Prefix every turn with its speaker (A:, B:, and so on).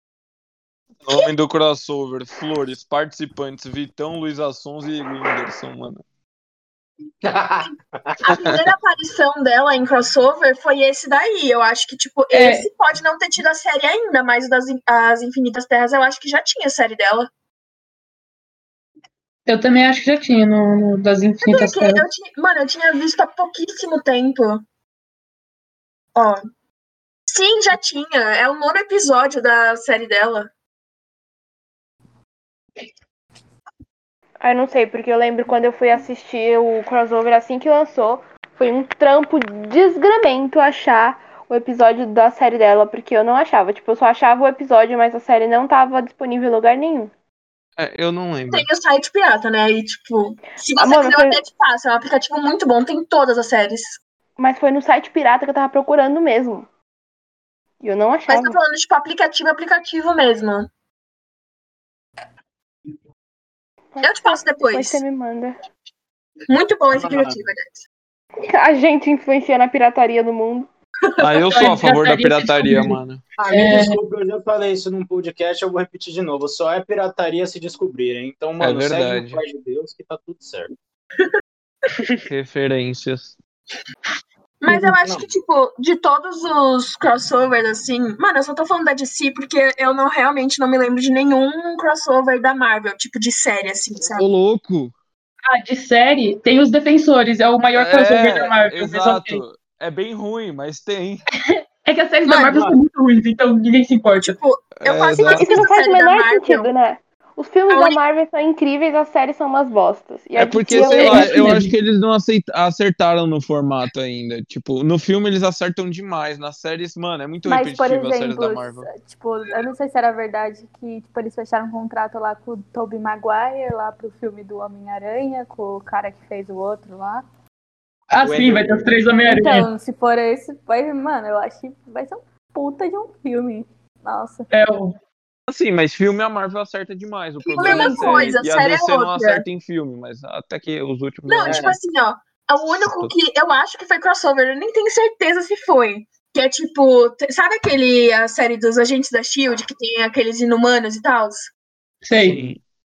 A: Nome do crossover, Flores, participantes, Vitão, Luiz Assons e Whindersson, mano.
B: A primeira aparição dela em crossover foi esse daí. Eu acho que, tipo,
C: É.
B: esse pode não ter tido a série ainda, mas o das In- as Infinitas Terras eu acho que já tinha a série dela.
C: Eu também acho que já tinha no, no- das Infinitas
B: Porque
C: Terras.
B: eu tinha, mano, eu tinha visto há pouquíssimo tempo. Ó. Sim, já tinha. É o nono episódio da série dela.
D: Ah, eu não sei, porque eu lembro quando eu fui assistir o crossover assim que lançou, foi um trampo desgramento achar o episódio da série dela, porque eu não achava. Tipo, eu só achava o episódio, mas a série não tava disponível em lugar nenhum.
A: É, eu não lembro.
B: Tem o site pirata, né? E, tipo, se você
D: Amor,
B: quiser,
D: você-
B: eu até te passo. É um aplicativo muito bom, tem todas as séries.
D: Mas foi no site pirata que eu tava procurando mesmo. E eu não
B: Mas
D: achava.
B: tá falando, tipo, aplicativo, aplicativo mesmo. Eu te passo
D: Depois
B: depois.
D: você me manda.
B: Muito bom esse aplicativo. né?
D: A gente influencia na pirataria do mundo.
A: Ah, eu sou a favor da pirataria, mano.
E: Ah, me
C: É.
E: desculpa, eu já falei isso num podcast, eu vou repetir de novo. Só é pirataria se descobrirem. Então, mano, segue
A: verdade.
E: no pai de Deus que tá tudo certo.
A: Referências.
B: Mas eu acho
E: Não.
B: que, tipo, de todos os crossovers, assim. Mano, eu só tô falando da DC porque eu não realmente não me lembro de nenhum crossover da Marvel, tipo, de série, assim, sabe?
A: Ô, louco!
C: Ah, de série, tem os Defensores, é o maior crossover da Marvel. mas ok.
A: exato. É bem ruim, mas tem.
C: É que as séries
B: Mano,
C: da Marvel são muito ruins, então ninguém se importa.
B: Tipo, eu
A: É,
B: faço
A: exato.
B: mais
D: Isso não faz o
B: série da
D: menor
B: Marvel.
D: sentido, né? Os filmes
B: A
D: da
B: única-
D: Marvel são incríveis, as séries são umas bostas. E a
A: É porque,
D: DC
A: sei
D: um-
A: lá,
C: isso
A: eu
C: mesmo.
A: acho que eles não aceita- acertaram no formato ainda. Tipo, no filme eles acertam demais. Nas séries, mano, é muito
F: Mas, por
A: repetitiva as séries da
F: exemplo,
A: Marvel.
F: tipo, eu não sei se era verdade que tipo, eles fecharam um contrato lá com o Tobey Maguire, lá pro filme do Homem-Aranha, com o cara que fez o outro lá.
C: Ah,
E: O
C: sim,
E: Andrew-
C: vai ter os três Homem-Aranha.
F: Então, se for esse, vai, mano, eu acho que vai ser um puta de um filme. Nossa.
C: É o-
A: Assim, mas filme a Marvel acerta demais. O
B: Filme
F: é
A: problema é
F: uma
A: série.
B: coisa,
A: e a
B: série é
A: DC não
B: outra.
A: acerta em filme, mas até que os últimos.
B: Não,
A: é.
B: tipo assim, ó. é O único que eu acho que foi crossover, eu nem tenho certeza se foi. Que é tipo, te- sabe aquele a série dos agentes da Shield que tem aqueles inumanos e tal?
C: Sei.